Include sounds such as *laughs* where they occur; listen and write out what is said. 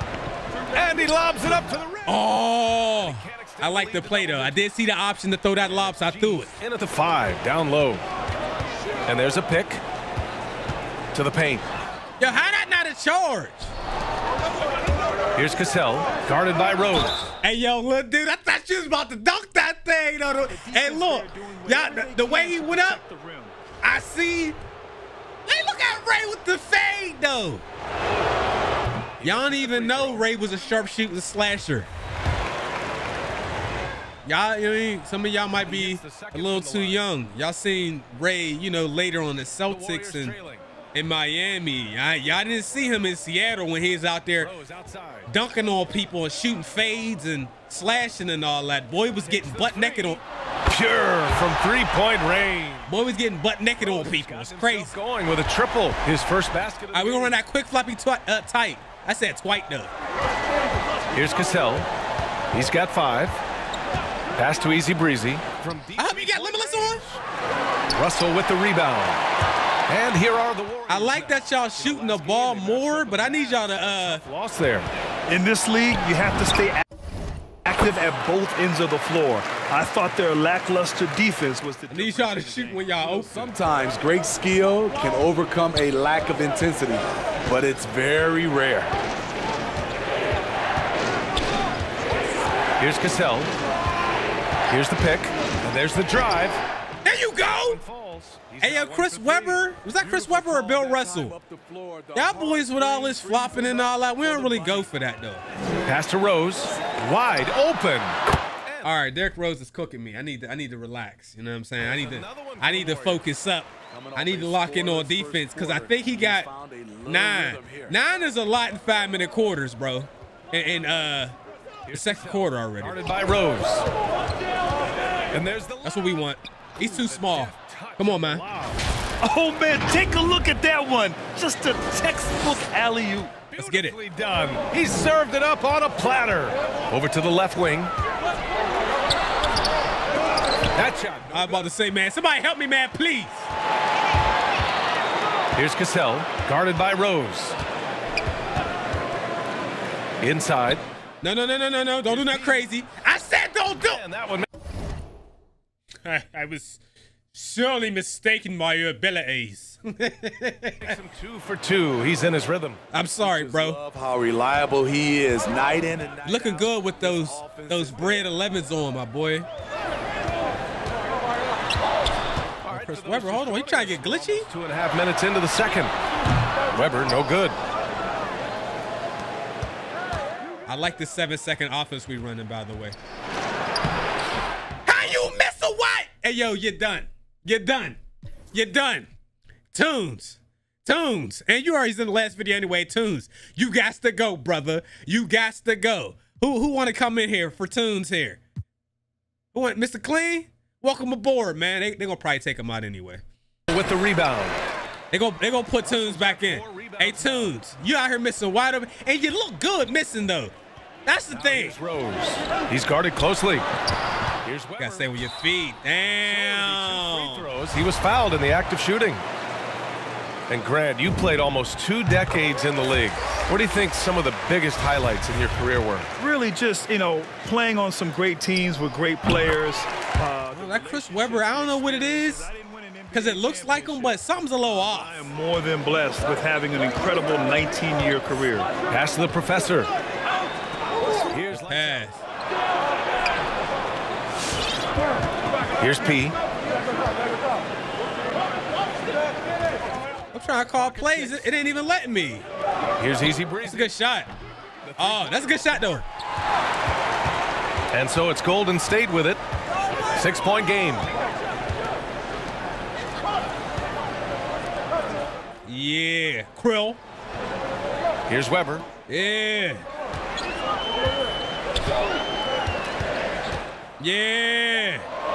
And he lobs it up to the rim. Oh, I like the play though. I did see the option to throw that lob, so I threw it. In at the five, down low. And there's a pick to the paint. Yo, how that not a charge? Here's Cassell, guarded by Rose. Hey, yo, little dude, I thought you was about to dunk that thing. though. The- Hey, look, y'all, the, way he went up, I see. Hey, look at Ray with the fade, though. Y'all don't even know Ray was a sharpshooting slasher. Y'all, I mean? some of y'all might be a little too young. Y'all seen Ray, you know, later on the Celtics and. In Miami. I, y'all didn't see him in Seattle when he was out there dunking on people and shooting fades and slashing and all that. Boy was getting butt naked on. Pure from three-point range. Boy was getting butt naked on people. It's crazy. Going with a triple. His first basket. of the All right, we're gonna run that quick floppy twi- uh, tight. I said twite though. Here's Cassell. He's got five. Pass to Easy Breezy. From deep I hope you got limitless on. Russell with the rebound. And here are the Warriors. I like that y'all shooting the ball more, but I need y'all to uh Lost there. In this league, you have to stay active at both ends of the floor. I thought their lackluster defense was the I need y'all to shoot when y'all open. sometimes great skill can overcome a lack of intensity, but it's very rare. Here's Cassell. Here's the pick. And there's the drive. There you go. Falls. He's Hey yo, Chris for three. Webber. Was that Chris Webber or Bill Russell? Y'all boys with all this flopping and all that, we don't really go for that though. Pass to Rose. Wide open. All right, Derrick Rose is cooking me. I need to I need to relax. You know what I'm saying? I need to I need to focus up. I need to lock in on defense because I think he got nine. Nine is a lot in five minute quarters, bro. In, in uh the second quarter already. Guarded by Rose. And there's the That's what we want. He's too small. Come on, man. Oh man, take a look at that one. Just a textbook alley-oop. Let's get it. Beautifully done. He served it up on a platter. Over to the left wing. That shot. I'm about to say, man, somebody help me, man, please. Here's Cassell, guarded by Rose. Inside. No, no, no, no, no, no. Don't do nothing crazy. I said don't do And that one. I, *laughs* I was surely mistaken by your abilities. *laughs* Makes him two for two. He's in his rhythm. I'm sorry, bro. Love how reliable he is night in and night Looking out. good with those those Bred 11s on, my boy. Chris Webber, hold on. He trying to get glitchy? Two and a half minutes into the second. Webber, no good. I like the seven second offense we running, by the way. How you miss a what? Hey, yo, you're done. You're done. You're done. Tunes. Tunes. And you already in the last video anyway. Tunes. You got to go, brother. You got to go. Who who want to come in here for Tunes here? Who want Mr. Clean? Welcome aboard, man. They they gonna probably take him out anyway. With the rebound. They go they gonna put Tunes back in. Hey Tunes, you out here missing wide open, and you look good missing though. That's the thing. Rose. He's guarded closely. Here's Webber. Gotta stay with your feet. Free Damn. throws. He was fouled in the act of shooting. And Grant, you played almost two decades in the league. What do you think some of the biggest highlights in your career were? Really just, you know, playing on some great teams with great players. Uh, Well, that Chris Webber, I don't know what it is, because it looks like him, but something's a little off. I am more than blessed with having an incredible 19-year career. Pass to the professor. Here's Pass. Here's P. I'm trying to call plays. It, it ain't even letting me. Here's Easy That's a Breezy. good shot. Oh, that's a good shot though. And so it's Golden State with it. Six-point game. Yeah, Krill. Here's Webber. Yeah. Yeah.